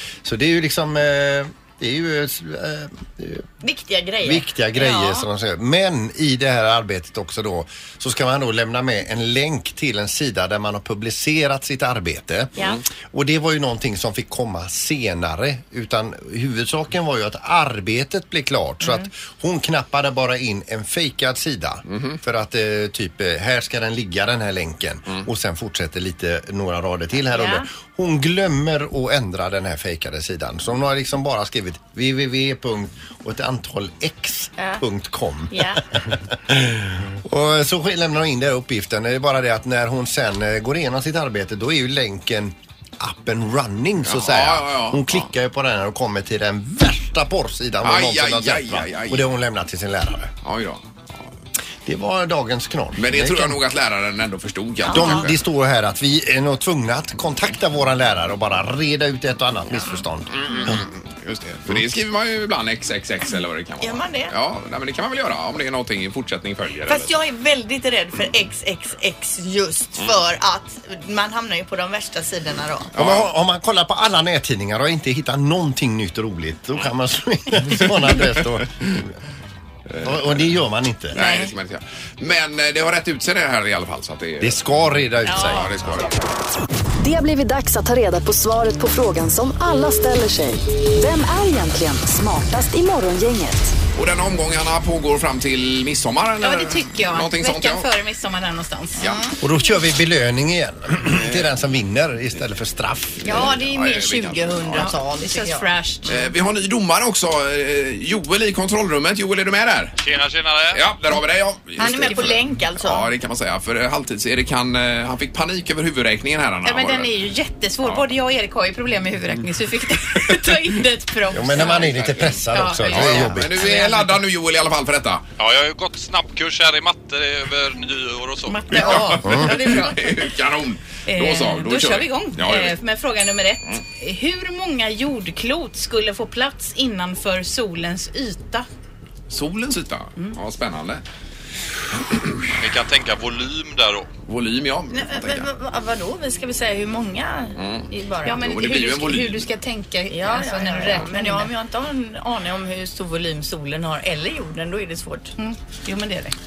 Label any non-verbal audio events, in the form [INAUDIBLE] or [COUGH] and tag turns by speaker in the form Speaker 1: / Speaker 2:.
Speaker 1: Så det är ju liksom eh, det är ju eh,
Speaker 2: Viktiga grejer.
Speaker 1: Viktiga grejer
Speaker 2: Ja.
Speaker 1: som de säger. Men i det här arbetet också då så ska man då lämna med en länk till en sida där man har publicerat sitt arbete.
Speaker 2: Ja.
Speaker 1: Och det var ju någonting som fick komma senare utan huvudsaken var ju att arbetet blev klart så
Speaker 2: Mm.
Speaker 1: att hon knappade bara in en fejkad sida
Speaker 2: Mm-hmm.
Speaker 1: för att eh, typ eh, här ska den ligga den här länken och sen fortsätter lite några rader till här
Speaker 2: Mm. Ja.
Speaker 1: under. Hon glömmer att ändra den här fejkade sidan. Så hon har liksom bara skrivit www. och ett antal x.com.
Speaker 2: Ja.
Speaker 1: Och så sk- lämnar hon in den här uppgiften. Det är bara det att när hon sen eh, går igenom sitt arbete då är ju länken up and running så att
Speaker 3: Jaha,
Speaker 1: säga.
Speaker 3: ja, ja.
Speaker 1: Hon klickar ju på den här och kommer till den värsta porrsidan hon
Speaker 3: Aj,
Speaker 1: någonsin
Speaker 3: aj,
Speaker 1: har sett.
Speaker 3: aj,
Speaker 1: va?
Speaker 3: aj, aj.
Speaker 1: Och det har hon lämnat till sin lärare.
Speaker 3: Oj då.
Speaker 1: Det Det var dagens knorr.
Speaker 3: Men det, tror jag
Speaker 1: kan-
Speaker 3: nog att läraren ändå förstod. Ja.
Speaker 1: De, det står här att vi är nog tvungna att kontakta våran lärare och bara reda ut ett och annat missförstånd.
Speaker 3: Just det. För
Speaker 1: Mm.
Speaker 3: det skriver man ju ibland XXX eller vad det kan vara.
Speaker 2: Gör man det?
Speaker 3: Ja, nej, men det kan man väl göra om det är någonting i fortsättning följer.
Speaker 2: Fast
Speaker 3: eller-
Speaker 2: jag är väldigt rädd för XXX just
Speaker 4: Mm.
Speaker 2: för att man hamnar ju på de värsta sidorna då.
Speaker 1: Om, man, om man kollar på alla nättidningar och inte hittar någonting nytt och roligt då kan man slå in en sån adress då. Och, och det gör man inte.
Speaker 3: Nej, det ska man inte göra. Men eh, det har rätt ut sig det här i alla fall. Så att det...
Speaker 1: Det ska reda ut sig.
Speaker 3: Ja, det ska det.
Speaker 5: Det har blivit dags att ta reda på svaret på frågan som alla ställer sig. Vem är egentligen smartast i morgongänget?
Speaker 3: Och den omgångarna pågår fram till midsommar? Eller?
Speaker 4: Ja, det tycker jag.
Speaker 3: Någonting sånt,
Speaker 4: Veckan
Speaker 3: ja.
Speaker 4: före midsommar där någonstans.
Speaker 3: Ja.
Speaker 1: Och då kör vi belöning igen till den som vinner istället för straff.
Speaker 4: Ja, det är
Speaker 3: Ja,
Speaker 4: mer
Speaker 3: det är viktigt.
Speaker 4: 2000-tal. Det känns fräscht.
Speaker 3: Eh, Vi har ny domare också. eh, Joel i kontrollrummet. Joel, är du med där?
Speaker 6: Tjena, tjenare!
Speaker 3: Ja, där har vi dig. Ja. Just
Speaker 2: Han är
Speaker 3: det.
Speaker 2: med på länk alltså.
Speaker 3: Ja, det kan man säga. För eh, halvtids-Erik, han, eh, han fick panik över huvudräkningen här. Anna.
Speaker 4: Ja, men
Speaker 3: Var det
Speaker 4: den
Speaker 3: väl?
Speaker 4: är ju jättesvår. Både jag och Erik har ju problem med huvudräkning så vi fick ta [LAUGHS] in det ett proffs.
Speaker 1: Ja, men när man är lite pressad också, det är jobbigt.
Speaker 3: Men du är laddad nu Joel i alla fall för detta.
Speaker 6: Ja, jag har ju gått snabbkurs här i matte över nyår och så. Matte
Speaker 4: Ja, ja, det är
Speaker 3: [LAUGHS]
Speaker 4: bra.
Speaker 3: Kanon! Då
Speaker 4: Eh,
Speaker 3: så, då,
Speaker 4: kör vi Mm. igång
Speaker 3: Ja, jag
Speaker 4: eh,
Speaker 3: vet.
Speaker 4: med fråga nummer ett. Hur många jordklot skulle få plats innanför solens yta?
Speaker 3: Solens yta.
Speaker 4: Mm.
Speaker 3: Ja, spännande.
Speaker 6: Vi kan tänka volym där då.
Speaker 3: Volym, ja.
Speaker 4: Nej, men, men, vad- vadå? Vi ska väl säga hur många?
Speaker 3: Mm.
Speaker 4: i Bara.
Speaker 3: Ja,
Speaker 4: Ja,
Speaker 3: men
Speaker 4: men
Speaker 3: Jo, det hur
Speaker 4: hur, du
Speaker 3: blir ju du en ska-
Speaker 4: ska,
Speaker 3: volym. hur du
Speaker 4: tänka
Speaker 2: Ja,
Speaker 4: alltså,
Speaker 2: ja,
Speaker 4: när du
Speaker 2: ja,
Speaker 4: räknar.
Speaker 2: men
Speaker 4: Men
Speaker 2: ja,
Speaker 4: ja,
Speaker 2: om jag inte har en aning om hur stor volym solen har eller jorden, då är det svårt.
Speaker 4: Jo, men det är